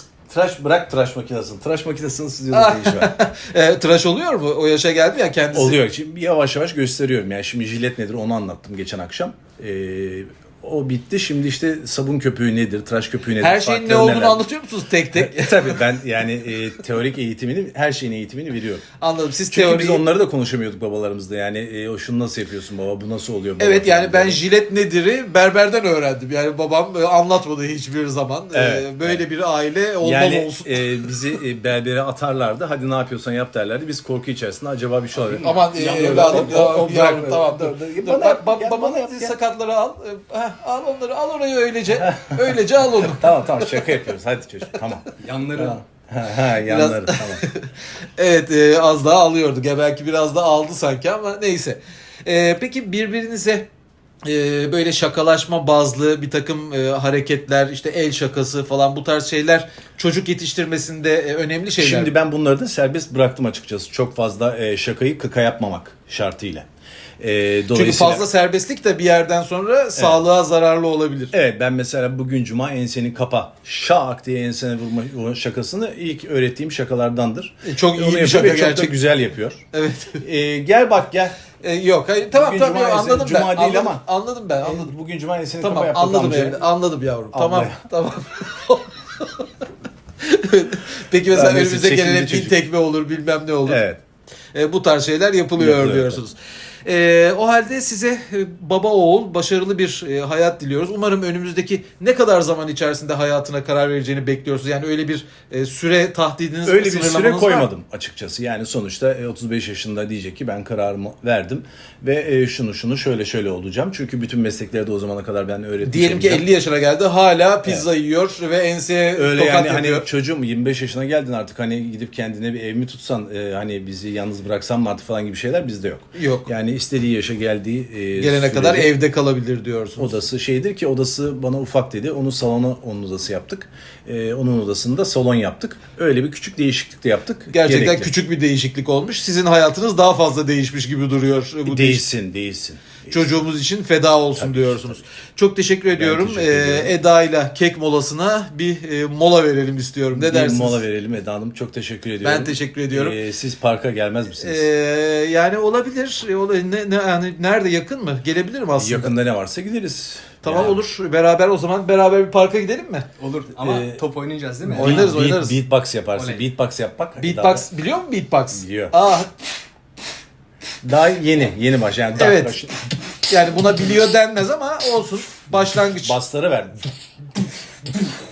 Tıraş bırak tıraş makinesini. Tıraş makinesinin stüdyoda Ah. ne? E, tıraş oluyor mu? O yaşa geldi ya kendisi. Oluyor. Şimdi yavaş yavaş gösteriyorum. Yani şimdi jilet nedir onu anlattım geçen akşam. Ee, o bitti. Şimdi işte sabun köpüğü nedir, tıraş köpüğü nedir? Her şeyin ne olduğunu neler? anlatıyor musunuz tek tek? Tabii ben yani e, teorik eğitimini, her şeyin eğitimini veriyorum. Anladım. Siz Çünkü teori biz onları da konuşamıyorduk babalarımızda. Yani e, o şunu nasıl yapıyorsun baba, bu nasıl oluyor baba? Evet yani ben jilet nedir'i berberden öğrendim. Yani babam e, anlatmadı hiçbir zaman. E, Evet, böyle bir aile olmaz yani olsun. e, bizi e, berbere atarlardı. Hadi ne yapıyorsan yap derlerdi. Biz korku içerisinde acaba bir şey olabilir. Aman e, evladım tamam dur, Bana bana gel. sakatları al. Al onları al orayı öylece. öylece al onu. Tamam tamam şaka yapıyoruz. Hadi çocuk tamam. Yanları Ha, ha yanları tamam. Evet e, az daha alıyorduk. Ya belki biraz da aldı sanki ama neyse. E, peki birbirinize e, böyle şakalaşma bazlı bir takım e, hareketler işte el şakası falan bu tarz şeyler çocuk yetiştirmesinde e, önemli şeyler. Şimdi ben bunları da serbest bıraktım açıkçası. Çok fazla e, şakayı kıka yapmamak şartıyla. E, Çünkü dolayısıyla fazla serbestlik de bir yerden sonra sağlığa zararlı olabilir. Evet ben mesela bugün cuma enseni kapa şak diye ensene vurma şakasını ilk öğrettiğim şakalardandır. E, çok iyi Onu bir yapıyor şaka ve çok da güzel yapıyor. Evet. E, gel bak gel. E, yok hayır tamam Bugün tamam cuma ise anladım cuma ben. değil anladım, ama. anladım ben anladım. Anladım. Bugün cuma enseni Tamam kapa yaptık anladım evladım, anladım yavrum. Tamam Ablaya. tamam. Peki mesela önümüze gelen çekimli hep bin çocuk. tekme olur bilmem ne olur. Evet. E, bu tarz şeyler yapılıyor, Yapılıyor, diyorsunuz. E, o halde size e, baba oğul başarılı bir e, hayat diliyoruz. Umarım önümüzdeki ne kadar zaman içerisinde hayatına karar vereceğini bekliyorsunuz. Yani öyle bir e, süre tahdidiniz Öyle bir süre sınırlamanız var koymadım açıkçası. Yani sonuçta e, 35 yaşında diyecek ki ben kararımı verdim ve e, şunu şunu şöyle şöyle olacağım. Çünkü bütün mesleklerde o zamana kadar ben öğretmiş Diyelim ki olacağım. 50 yaşına geldi hala pizza yiyor ve enseye Öyle tokat yani yapıyor. hani çocuğum 25 yaşına geldin artık hani gidip kendine bir ev mi tutsan e, hani bizi yalnız bıraksan mı artık falan gibi şeyler bizde yok. Yok. Yani istediği yaşa geldiği e, Gelene kadar sürede evde kalabilir diyorsunuz. odası şeydir ki odası bana ufak dedi. Onu salona onun odası yaptık. E, onun odasında salon yaptık. Öyle bir küçük değişiklik de yaptık. Gerçekten Gerekli. küçük bir değişiklik olmuş. Sizin hayatınız daha fazla değişmiş gibi duruyor. Bu değiş- değişsin, değişsin. Çocuğumuz için feda olsun diyorsunuz. Çok teşekkür ediyorum. teşekkür ediyorum. Ee, Eda ile kek molasına bir e, mola verelim istiyorum. Ne bir dersiniz? mola verelim Eda Hanım. Çok teşekkür ediyorum. Ben teşekkür ediyorum. E, siz parka gelmez misiniz? Ee, yani olabilir. E, Ne, ne, yani nerede yakın mı? Gelebilirim aslında. Yakında ne varsa gideriz. Tamam Yani. olur. Beraber o zaman beraber bir parka gidelim mi? Olur ama Ee, top oynayacağız değil mi? Oynarız, Beat- oynarız. Beatbox yaparsın. Oley. Beatbox yapmak. Beatbox biliyor musun beatbox? Biliyor. Aa, Daha yeni, yeni baş. Yani daha Evet. baş- yani buna biliyor denmez ama olsun. Başlangıç. basları ver.